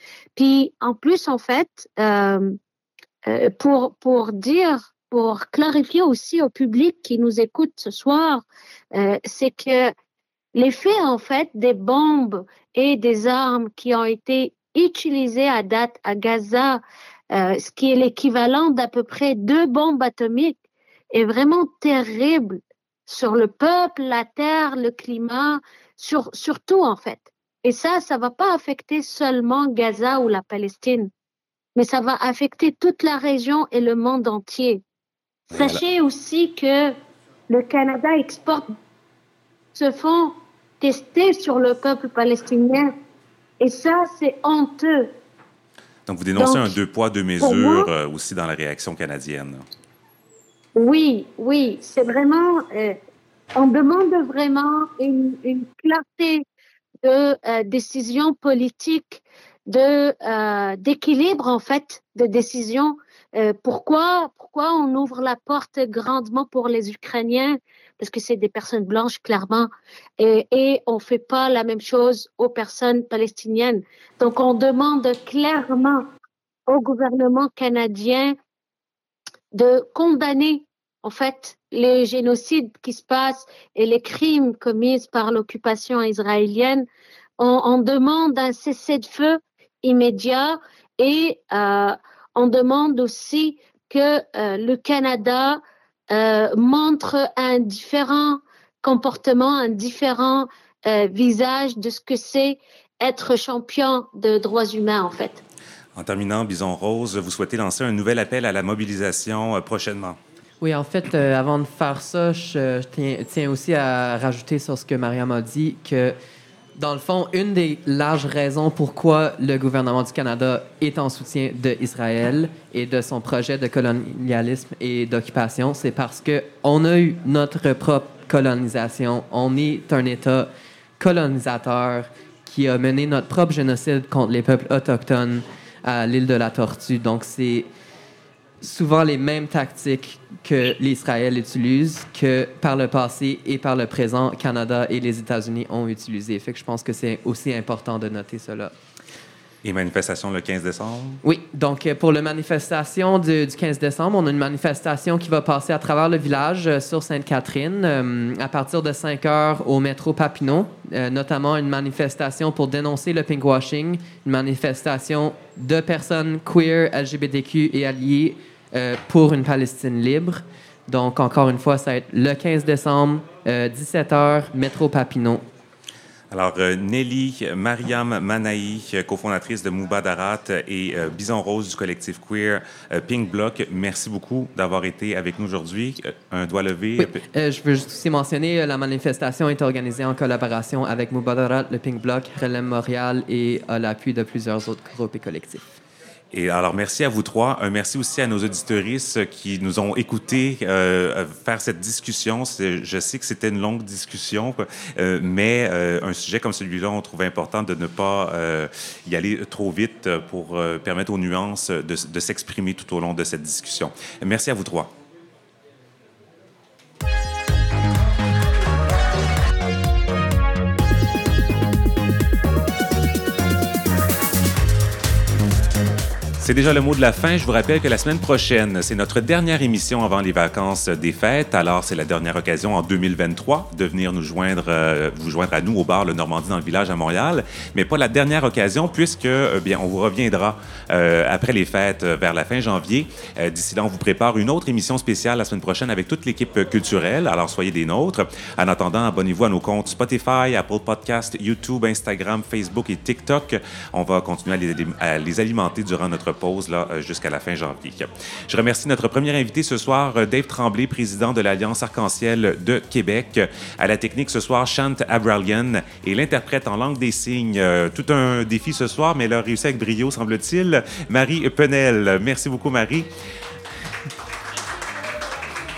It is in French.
Puis en plus, en fait, pour, pour dire, pour clarifier aussi au public qui nous écoute ce soir, euh, c'est que l'effet en fait des bombes et des armes qui ont été utilisées à date à Gaza, euh, ce qui est l'équivalent d'à peu près deux bombes atomiques, est vraiment terrible sur le peuple, la terre, le climat, sur, sur tout en fait. Et ça, ça va pas affecter seulement Gaza ou la Palestine mais ça va affecter toute la région et le monde entier. Voilà. Sachez aussi que le Canada exporte ce fonds testé sur le peuple palestinien. Et ça, c'est honteux. Donc, vous dénoncez Donc, un deux poids, deux mesures moi, euh, aussi dans la réaction canadienne. Oui, oui, c'est vraiment. Euh, on demande vraiment une, une clarté de euh, décision politique de euh, d'équilibre en fait de décision. Euh, pourquoi pourquoi on ouvre la porte grandement pour les Ukrainiens? Parce que c'est des personnes blanches clairement et, et on fait pas la même chose aux personnes palestiniennes. Donc on demande clairement au gouvernement canadien de condamner en fait les génocides qui se passent et les crimes commis par l'occupation israélienne. On, on demande un cessez-le-feu immédiat et euh, on demande aussi que euh, le Canada euh, montre un différent comportement, un différent euh, visage de ce que c'est être champion de droits humains en fait. En terminant, Bison Rose, vous souhaitez lancer un nouvel appel à la mobilisation euh, prochainement. Oui, en fait, euh, avant de faire ça, je, je tiens, tiens, aussi à rajouter sur ce que Mariam a dit que dans le fond, une des larges raisons pourquoi le gouvernement du Canada est en soutien d'Israël et de son projet de colonialisme et d'occupation, c'est parce que on a eu notre propre colonisation. On est un État colonisateur qui a mené notre propre génocide contre les peuples autochtones à l'île de la Tortue. Donc, c'est souvent les mêmes tactiques que l'Israël utilise que par le passé et par le présent, Canada et les États-Unis ont utilisé. Fait que je pense que c'est aussi important de noter cela. Et manifestation le 15 décembre? Oui, donc pour la manifestation du, 15 décembre, on a une manifestation qui va passer à travers le village sur Sainte-Catherine à partir de 5 heures au métro Papineau, notamment une manifestation pour dénoncer le pinkwashing, une manifestation de personnes queer, LGBTQ et alliées pour une Palestine libre. Donc, encore une fois, ça va être le 15 décembre, 17h, métro Papineau. Alors, euh, Nelly Mariam Manaï, cofondatrice de Moubadarat et euh, Bison Rose du collectif queer euh, Pink Block, merci beaucoup d'avoir été avec nous aujourd'hui. Un doigt levé. je veux juste aussi mentionner, la manifestation est organisée en collaboration avec Moubadarat, le Pink Block, Relem Montréal et à l'appui de plusieurs autres groupes et collectifs. Et alors, merci à vous trois. Un merci aussi à nos auditoristes qui nous ont écoutés euh, faire cette discussion. Je sais que c'était une longue discussion, euh, mais euh, un sujet comme celui-là, on trouvait important de ne pas y aller trop vite pour permettre aux nuances de s'exprimer tout au long de cette discussion. Merci à vous trois. C'est déjà le mot de la fin. Je vous rappelle que la semaine prochaine, c'est notre dernière émission avant les vacances des fêtes. Alors, c'est la dernière occasion en 2023 de venir nous joindre, euh, vous joindre à nous au bar Le Normandie dans le village à Montréal. Mais pas la dernière occasion puisque, euh, bien, on vous reviendra euh, après les fêtes vers la fin janvier. D'ici là, on vous prépare une autre émission spéciale la semaine prochaine avec toute l'équipe culturelle. Alors, soyez des nôtres. En attendant, abonnez-vous à nos comptes Spotify, Apple Podcast, YouTube, Instagram, Facebook et TikTok. On va continuer à les, à les alimenter durant notre pause là, euh, jusqu'à la fin janvier. Je remercie notre premier invité ce soir, euh, Dave Tremblay, président de l'Alliance Arc-en-Ciel de Québec. À la technique ce soir, Chant Abralian et l'interprète en langue des signes. Euh, tout un défi ce soir, mais elle a réussi avec brio, semble-t-il. Marie Penel. Merci beaucoup, Marie.